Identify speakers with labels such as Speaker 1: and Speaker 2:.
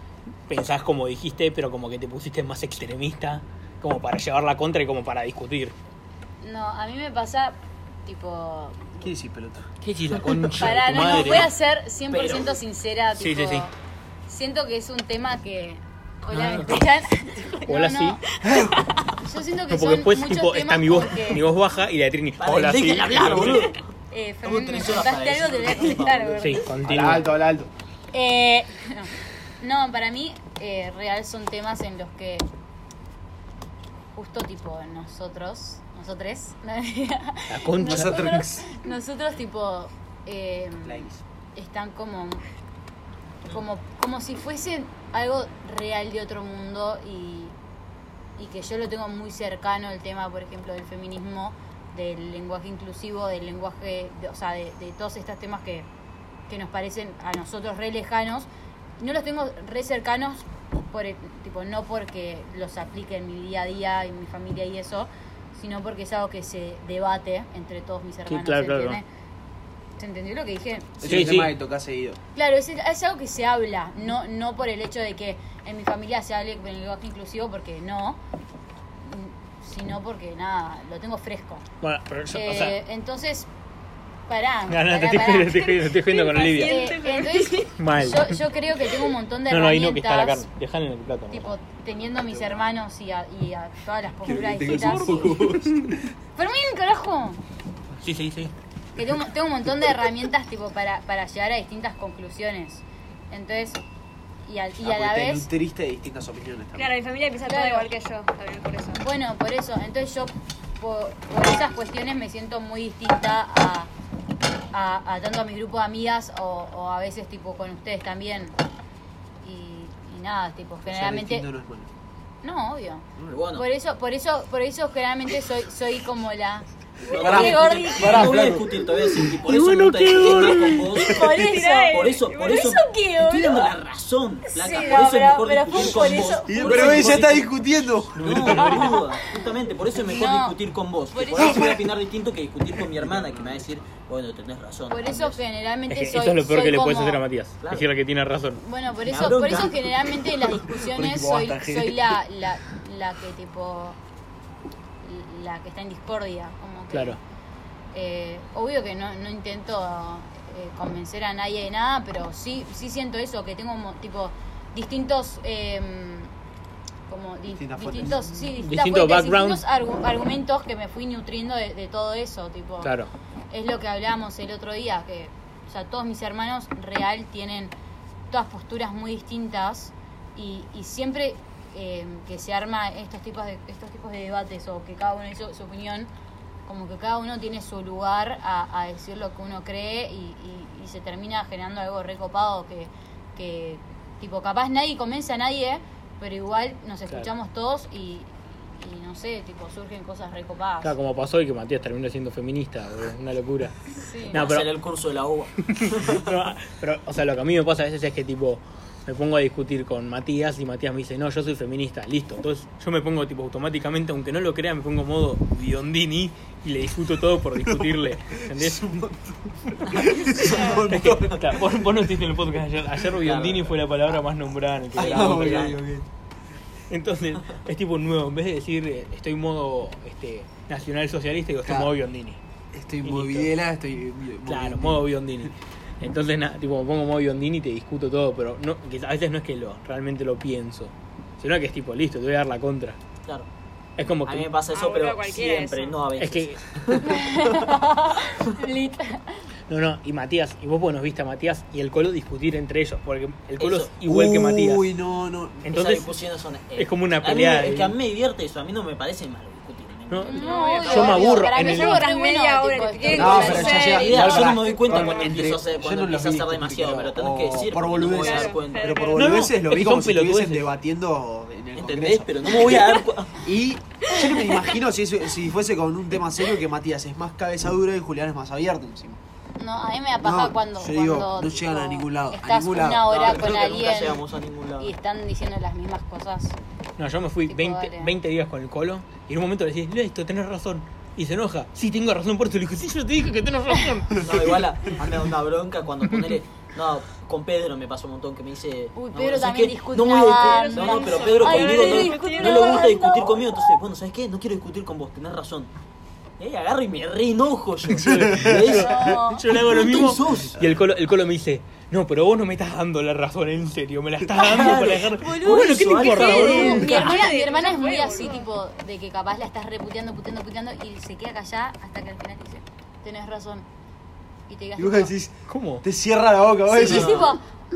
Speaker 1: pensás como dijiste, pero como que te pusiste más extremista, como para llevar la contra y como para discutir.
Speaker 2: No, a mí me pasa, tipo...
Speaker 3: ¿Qué decís, pelota?
Speaker 1: ¿Qué si la concha
Speaker 2: Pará,
Speaker 1: de tu
Speaker 2: no, no,
Speaker 1: madre?
Speaker 2: voy a ser 100%
Speaker 1: Pero-
Speaker 2: sincera,
Speaker 1: Sí,
Speaker 2: tipo...
Speaker 1: sí, sí.
Speaker 2: Siento que es un tema que... Hola, ¿me
Speaker 1: Ah.
Speaker 2: escuchan?
Speaker 1: Hola,
Speaker 2: No, no. Yo siento que son
Speaker 1: No, porque después,
Speaker 2: muchos
Speaker 1: tipo,
Speaker 2: temas
Speaker 1: está mi voz,
Speaker 2: porque,
Speaker 1: mi voz baja y la de Trini.
Speaker 4: Para,
Speaker 1: Hola, sí.
Speaker 4: dejen hablar, boludo.
Speaker 2: Eh,
Speaker 4: Tengo
Speaker 2: Fermín, me
Speaker 4: tres horas
Speaker 2: contaste
Speaker 4: para
Speaker 2: algo, te voy a
Speaker 4: decir.
Speaker 2: contar, boludo.
Speaker 1: Sí,
Speaker 3: Al
Speaker 1: continúa.
Speaker 3: alto, al alto.
Speaker 2: Eh, no, para mí, eh, real son temas en los que justo tipo nosotros, nosotres,
Speaker 1: La concha.
Speaker 2: nosotros, nosotros tipo, eh, están como, como, como si fuese algo real de otro mundo y, y que yo lo tengo muy cercano el tema, por ejemplo, del feminismo, del lenguaje inclusivo, del lenguaje, de- o sea, de, de todos estos temas que, que nos parecen a nosotros re lejanos, no los tengo re cercanos, por, el- tipo, no porque los aplique en mi día a día, en mi familia y eso, sino porque es algo que se debate entre todos mis hermanos.
Speaker 1: claro,
Speaker 2: ¿se
Speaker 1: claro.
Speaker 2: entiende? ¿Se entendió lo que dije?
Speaker 3: Es
Speaker 1: Sí,
Speaker 3: un
Speaker 1: sí.
Speaker 3: tema que tocás seguido.
Speaker 2: Claro, es, es algo que se habla, no, no por el hecho de que en mi familia se hable con el lenguaje inclusivo, porque no, sino porque nada, lo tengo fresco.
Speaker 1: Bueno, pero yo, o
Speaker 2: Eh,
Speaker 1: sea,
Speaker 2: entonces, pará.
Speaker 1: no, no,
Speaker 2: pará,
Speaker 1: te estoy
Speaker 2: pará.
Speaker 1: jodiendo, te estoy jodiendo, te estoy jodiendo con Olivia.
Speaker 2: Eh, entonces,
Speaker 1: Mal.
Speaker 2: yo, yo creo que tengo un montón de
Speaker 1: No, no, ahí
Speaker 2: herramientas,
Speaker 1: no, que está la carne. Dejala en el plato.
Speaker 2: tipo, teniendo a mis hermanos y a, y a todas las posturas
Speaker 3: Tengo
Speaker 2: distintas.
Speaker 3: sus ojos.
Speaker 2: Fermín, carajo.
Speaker 1: Sí, sí, sí.
Speaker 2: que tengo, tengo un montón de herramientas tipo para, para llegar a distintas conclusiones. Entonces, y a, y a
Speaker 3: Ah,
Speaker 2: la
Speaker 3: porque te
Speaker 2: vez,
Speaker 3: nutriste de distintas opiniones también.
Speaker 5: Claro, mi familia empieza toda
Speaker 2: Claro.
Speaker 5: igual que yo, también por eso.
Speaker 2: bueno, por eso, entonces yo por, por esas cuestiones me siento muy distinta a, a- a tanto a mi grupo de amigas o, o a veces tipo con ustedes también. Y, y discriminadas, tipo,
Speaker 3: O sea,
Speaker 2: generalmente...
Speaker 3: distinto no es malo.
Speaker 2: No, obvio.
Speaker 4: Pero bueno.
Speaker 2: Por eso, por eso, por eso generalmente soy, soy como la...
Speaker 4: No,
Speaker 2: Pará,
Speaker 4: no voy a discutir,
Speaker 3: pará,
Speaker 4: no voy a
Speaker 3: flaco.
Speaker 4: discutir, te voy a decir, y por eso me gusta discutir con vos.
Speaker 2: Por eso.
Speaker 4: Por eso,
Speaker 5: ¿Y
Speaker 4: por
Speaker 5: por
Speaker 4: eso.
Speaker 2: eso qué,
Speaker 4: te estoy dando la
Speaker 2: boludo?
Speaker 4: razón, placa.
Speaker 2: Sí,
Speaker 4: por
Speaker 2: no,
Speaker 4: eso
Speaker 2: pero-
Speaker 4: es mejor
Speaker 2: pero
Speaker 4: discutir
Speaker 2: fue por
Speaker 4: con
Speaker 2: eso-
Speaker 4: vos.
Speaker 2: Y-
Speaker 4: Por
Speaker 3: Pero
Speaker 4: eso
Speaker 3: ella
Speaker 4: es mejor
Speaker 3: está
Speaker 4: discutir-
Speaker 3: discutiendo.
Speaker 4: No, boluda, justamente por eso es mejor
Speaker 2: No,
Speaker 4: discutir con vos.
Speaker 2: por
Speaker 4: que Por
Speaker 2: eso-
Speaker 4: eso voy a opinar distinto que discutir con mi hermana que me va a decir, bueno, tenés razón.
Speaker 2: Por eso
Speaker 4: Andrés.
Speaker 2: generalmente
Speaker 1: Es que
Speaker 2: soy...
Speaker 1: eso es lo peor
Speaker 2: soy
Speaker 1: que le puedes
Speaker 2: como-
Speaker 1: hacer a Matías.
Speaker 4: Claro.
Speaker 1: Decirle que tiene razón.
Speaker 2: Bueno, por
Speaker 4: Me
Speaker 2: eso,
Speaker 4: da
Speaker 2: por
Speaker 4: bronca.
Speaker 2: eso generalmente en las discusiones soy, soy la, la, la que tipo la que está en discordia, como que
Speaker 1: Claro.
Speaker 2: eh, obvio que no, no intento eh, convencer a nadie de nada, pero sí, sí siento eso, que tengo mo- tipo distintos em, como di-
Speaker 3: Distintas fuentes.
Speaker 2: distintos, sí, distintas
Speaker 1: Distinto
Speaker 2: fuentes,
Speaker 1: background.
Speaker 2: distintos argu- argumentos que me fui nutriendo de, de todo eso, tipo
Speaker 1: Claro.
Speaker 2: es lo que hablábamos el otro día, que o sea, todos mis hermanos real tienen todas posturas muy distintas y, y siempre eh, que se arma estos tipos de estos tipos de debates o que cada uno hizo su opinión, como que cada uno tiene su lugar a, a decir lo que uno cree y, y- y se termina generando algo recopado que, que tipo capaz nadie convence a nadie, pero igual nos escuchamos todos y, y no sé, tipo surgen cosas recopadas.
Speaker 1: Claro, como pasó y que Matías terminó siendo feminista, boludo, una locura.
Speaker 2: Sí.
Speaker 4: Va
Speaker 1: No,
Speaker 4: a
Speaker 1: pero-
Speaker 4: ser el curso de la uva.
Speaker 1: No, pero, o sea, lo que a mí me pasa a veces es que, tipo, me pongo a discutir con Matías y Matías me dice, no, yo soy feminista, listo. Entonces, yo me pongo, tipo, automáticamente, aunque no lo crea, me pongo modo biondini y le discuto todo por discutirle. ¿Entendés? Es que, claro, vos, vos no estuviste en el podcast ayer. Ayer biondini fue la palabra más nombrada en el que
Speaker 3: Ah,
Speaker 1: grabamos,
Speaker 3: ok,
Speaker 1: pero-
Speaker 3: ok.
Speaker 1: Entonces, es tipo nuevo. En vez de decir, eh, estoy modo este, nacional socialista, digo, estoy
Speaker 3: Claro.
Speaker 1: modo biondini.
Speaker 3: Estoy
Speaker 1: Y listo.
Speaker 3: movidela, estoy.
Speaker 1: Claro,
Speaker 3: movidela.
Speaker 1: modo biondini. Entonces, nada, tipo, me pongo modo biondini y te discuto todo, pero no, que a veces no es que lo realmente lo pienso, sino que es tipo, listo, te voy a dar la contra.
Speaker 4: Claro.
Speaker 1: Es como
Speaker 4: A mí me
Speaker 1: que.
Speaker 4: pasa
Speaker 5: Ah,
Speaker 4: eso,
Speaker 5: boludo,
Speaker 4: pero
Speaker 5: cualquiera
Speaker 4: siempre,
Speaker 5: eso.
Speaker 4: no a veces.
Speaker 1: Es que.
Speaker 2: Lit.
Speaker 1: No, no, y Matías, y vos vos nos viste a Matías y el Colo discutir entre ellos, porque el Colo
Speaker 4: Eso.
Speaker 1: es igual que Matías.
Speaker 3: Uy, no, no.
Speaker 1: Entonces,
Speaker 4: Esas discusiones son, eh,
Speaker 1: es como una
Speaker 4: a mí
Speaker 1: pelea
Speaker 4: me-
Speaker 1: de-
Speaker 4: es que a mí me divierte eso, a mí no me parece malo discutir. me
Speaker 1: No,
Speaker 4: encanta.
Speaker 5: obvio,
Speaker 1: yo me
Speaker 5: obvio.
Speaker 1: aburro.
Speaker 2: Para
Speaker 1: en
Speaker 2: mí
Speaker 1: el-
Speaker 2: yo aburro en
Speaker 5: Media
Speaker 2: media
Speaker 5: hora
Speaker 2: hora.
Speaker 5: que te quieren
Speaker 3: No, pero ya
Speaker 5: convencer.
Speaker 3: llega-
Speaker 4: La idea,
Speaker 3: Igual
Speaker 4: yo no
Speaker 3: para-
Speaker 4: me doy cuenta
Speaker 3: con-
Speaker 4: cuando
Speaker 3: entre-
Speaker 4: empiezo a hacer,
Speaker 3: yo
Speaker 4: cuando
Speaker 3: no los
Speaker 4: empiezo a
Speaker 3: vi
Speaker 4: hacer demasiado, pero
Speaker 3: discutir,
Speaker 4: tenés que
Speaker 3: o
Speaker 4: decir,
Speaker 3: por
Speaker 4: porque no me voy a
Speaker 3: boludeces.
Speaker 4: dar cuenta.
Speaker 3: Pero por
Speaker 5: No,
Speaker 1: no,
Speaker 3: boludeces lo
Speaker 1: es
Speaker 3: vi
Speaker 1: que
Speaker 3: como
Speaker 1: son
Speaker 3: si estuviesen
Speaker 1: pelotudeces.
Speaker 3: debatiendo en el
Speaker 4: ¿Entendés?
Speaker 3: Congreso.
Speaker 4: Pero no me voy a dar cuenta.
Speaker 3: Y yo no me imagino si, eso- si fuese con un tema serio que Matías es más cabeza dura y Julián es más abierto encima.
Speaker 2: No, a mí me da paja
Speaker 3: No,
Speaker 2: cuando.
Speaker 3: yo digo,
Speaker 2: cuando,
Speaker 3: no llegan a
Speaker 2: tipo,
Speaker 3: ningún lado, a
Speaker 2: Estás
Speaker 3: ningún lado.
Speaker 2: una hora
Speaker 4: No, creo
Speaker 2: con
Speaker 4: que Nunca
Speaker 2: alguien
Speaker 4: llegamos a ningún lado.
Speaker 2: y están diciendo las mismas cosas.
Speaker 1: No, yo me fui
Speaker 2: Tipo,
Speaker 1: 20,
Speaker 2: dale.
Speaker 1: 20 días con el Colo y en un momento le decís, listo, tenés razón. Y se enoja, sí, tengo razón por eso. Le digo, sí, yo te dije que tenés razón.
Speaker 4: No, igual a, a mí me da una bronca cuando ponele. No, con Pedro me pasó un montón que me dice.
Speaker 2: Uy,
Speaker 4: no,
Speaker 2: Pedro
Speaker 4: ¿sabes
Speaker 2: también
Speaker 4: qué?
Speaker 2: discute
Speaker 4: No, voy
Speaker 2: una
Speaker 4: a discutir-
Speaker 2: banda.
Speaker 4: no, no, pero Pedro
Speaker 2: Ay,
Speaker 4: conmigo
Speaker 2: Pedro
Speaker 4: no,
Speaker 2: discute
Speaker 4: no
Speaker 2: una
Speaker 4: le gusta
Speaker 2: banda.
Speaker 4: discutir conmigo. Entonces, bueno, ¿sabes qué? No quiero discutir con vos, tenés razón. Y ahí agarro y me re enojo yo. Le digo,
Speaker 2: No.
Speaker 1: Yo le hago lo
Speaker 4: ¿Qué
Speaker 1: mismo.
Speaker 4: sos?
Speaker 1: Y el colo, el colo me dice, no, pero vos no me estás dando la razón, en serio, me la estás dando para dejar.
Speaker 4: Boludo,
Speaker 1: bueno, ¿qué te
Speaker 4: eso, ahí
Speaker 1: importa,
Speaker 4: está,
Speaker 1: boludo?
Speaker 2: Mi hermana, mi
Speaker 5: Ay,
Speaker 2: hermana es
Speaker 5: ya
Speaker 2: muy
Speaker 5: fue,
Speaker 2: así,
Speaker 5: boludo.
Speaker 2: tipo, de que capaz la estás reputeando, puteando, puteando y se queda callada hasta que al final dice, tenés razón. Y te digas.
Speaker 3: Y vos decís,
Speaker 1: ¿Cómo?
Speaker 3: te cierra la boca, vos
Speaker 2: Sí,
Speaker 3: decís,
Speaker 2: sí, tipo,